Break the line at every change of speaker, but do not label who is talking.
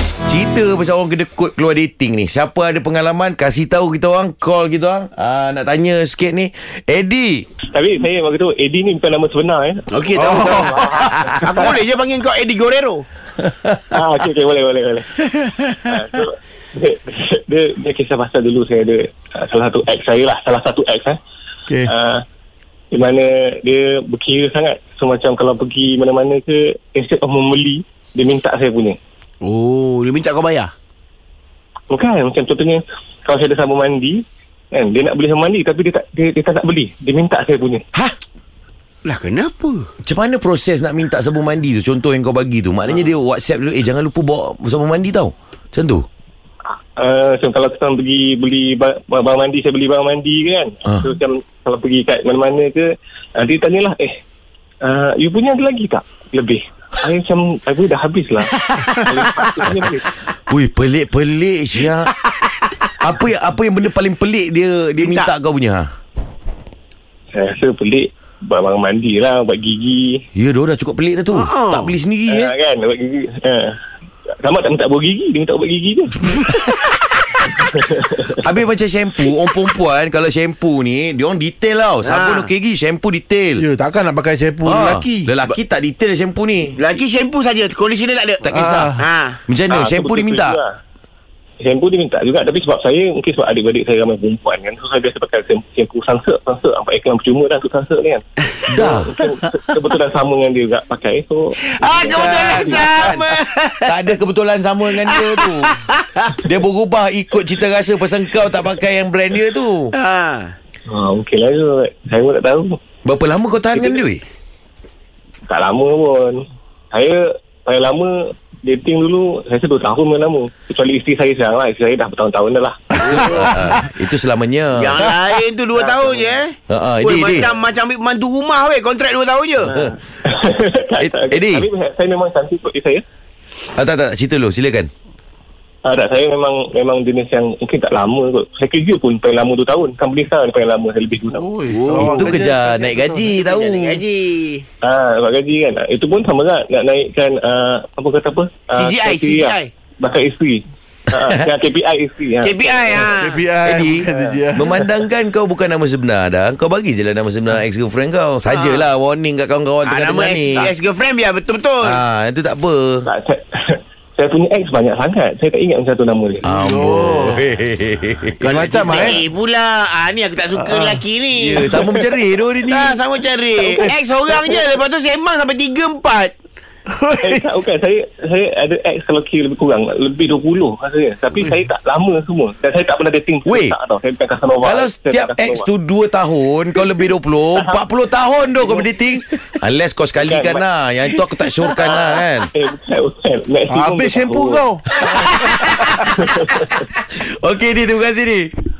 Cerita pasal orang kena kod keluar dating ni. Siapa ada pengalaman kasih tahu kita orang, call kita orang. Ah nak tanya sikit ni. Eddie. Oh.
Tapi saya waktu tu Eddie ni bukan nama sebenar eh.
Okey, tahu, tahu. Aku boleh je panggil kau Eddie Guerrero.
ah okey okey boleh boleh boleh. Ah, so, dia, dia, dia kisah pasal dulu saya ada ah, salah satu ex saya lah, salah satu ex eh.
Okey.
Ah, di mana dia berkira sangat. So macam kalau pergi mana-mana ke instead of membeli dia minta saya punya.
Oh, dia minta kau bayar.
Bukan macam contohnya kalau saya ada sabun mandi kan dia nak beli sabun mandi tapi dia tak dia, dia tak nak beli. Dia minta saya punya.
Ha?
Lah kenapa?
Macam mana proses nak minta sabun mandi tu? Contoh yang kau bagi tu. Maknanya dia WhatsApp dulu. Eh jangan lupa bawa sabun mandi tau. Macam tu.
Uh, so kalau kita orang pergi beli ba- barang mandi saya beli barang mandi ke kan
Ah.
so macam kalau pergi kat mana-mana ke uh, dia tanyalah eh uh, you punya ada lagi tak lebih saya macam saya punya dah habis lah You punya boleh?
Ui pelik-pelik Syah. apa yang apa yang benda paling pelik dia dia minta,
Minta.
minta kau punya? Ha?
Eh, saya rasa pelik buat barang mandi lah buat gigi
Ya, dia dah cukup pelik dah tu.
Ha-ha.
Tak beli sendiri eh.
yeah. uh, kan buat gigi uh. sama tak minta buat gigi dia minta buat gigi je
Habis macam shampoo Orang perempuan Kalau shampoo ni Dia orang detail tau Sabun
Ha.
okey gigi Shampoo detail
Ya, takkan nak pakai shampoo
Ah,
lelaki.
Lelaki tak detail shampoo ni
Lagi shampoo saja, conditioner tak ada. Tak
kisah.
Ha.
Macam mana
Ah,
shampoo
tu
dia
betul-betul
minta
juga. Shampoo dia minta juga Tapi sebab saya Mungkin sebab adik-adik saya ramai perempuan kan So saya biasa pakai shampoo, shampoo sunset Sunset Nampak iklan percuma dan tu sunset ni kan
Dah
Mungkin Kebetulan sama dengan dia juga pakai So ha,
Ah, kebetulan
Bukan,
sama.
Tak ada kebetulan sama dengan dia tu Dia berubah ikut cita rasa Pasal kau tak pakai yang brand dia tu
Ha.
ha, Mungkin lah kot Saya pun tak tahu
Berapa lama kau tahan dengan dia weh?
Tak lama pun Saya Saya lama Dating dulu Saya rasa 2 tahun memang lama Kecuali isteri saya sekarang lah Isteri saya dah bertahun-tahun dah lah
Ah, Itu selamanya
Yang lain tu 2 tahun je eh.
Ha, ha,
Oi,
Eddie, Eddie.
macam macam ambil mantu rumah weh, kontrak 2 tahun je.
Tak, tak.
Eddie.
Tapi saya memang cantik kot isteri saya
ah, Tak tak cerita dulu silakan
Ah, tak, saya memang memang jenis yang mungkin tak lama kot. Saya kerja pun paling lama 2 tahun. Company saya paling lama, saya lebih 2 tahun.
Oi,
Itu
kalau-
kerja naik gaji tahu
Jangan Gaji.
Ah, sebab gaji kan. Ah, Itu pun sama lah nak naikkan ah, apa kata apa? Ah,
CGI,
KPI lah.
CGI.
Bakal isteri. Ah, ah, KPI isteri. Ha.
KPI ha.
Jadi
KPI.
eh,
bukan TGI.
Memandangkan kau bukan nama sebenar dah Kau bagi je lah nama sebenar ex-girlfriend kau Sajalah warning kat kawan-kawan
Ah, nama
tengah-tengah ni
ex, ex girlfriend biar betul-betul.
Ah, itu tak apa
Tak, saya, saya punya ex banyak sangat. Saya tak ingat macam tu nama dia.
Ah. Amboi
Kau macam ah, eh.
Eh pula ah, Ni aku tak suka lelaki ni
Ya, sama macam Ray tu dia ni
Tak sama cari Ex orang je Lepas tu sembang sampai 3-4
Eh, tak, bukan. Saya saya ada ex kalau kira lebih kurang. Lebih 20 rasanya. Tapi saya tak lama semua. Dan saya tak pernah dating.
Hmm. Weh.
Tak tau. Saya bukan Casanova.
Kalau
Saya
setiap
bukan
ex
Casanova.
tu 2 tahun Kau lebih 20 40 tahun tu kau berdating Unless kau sekali
Bukan,
kan
Mat.
lah Yang itu aku tak syorkan lah kan
Eh, bukan, bukan. Maximum
Habis
dua
shampoo
tahun.
kau.
Okey Di terima kasih Di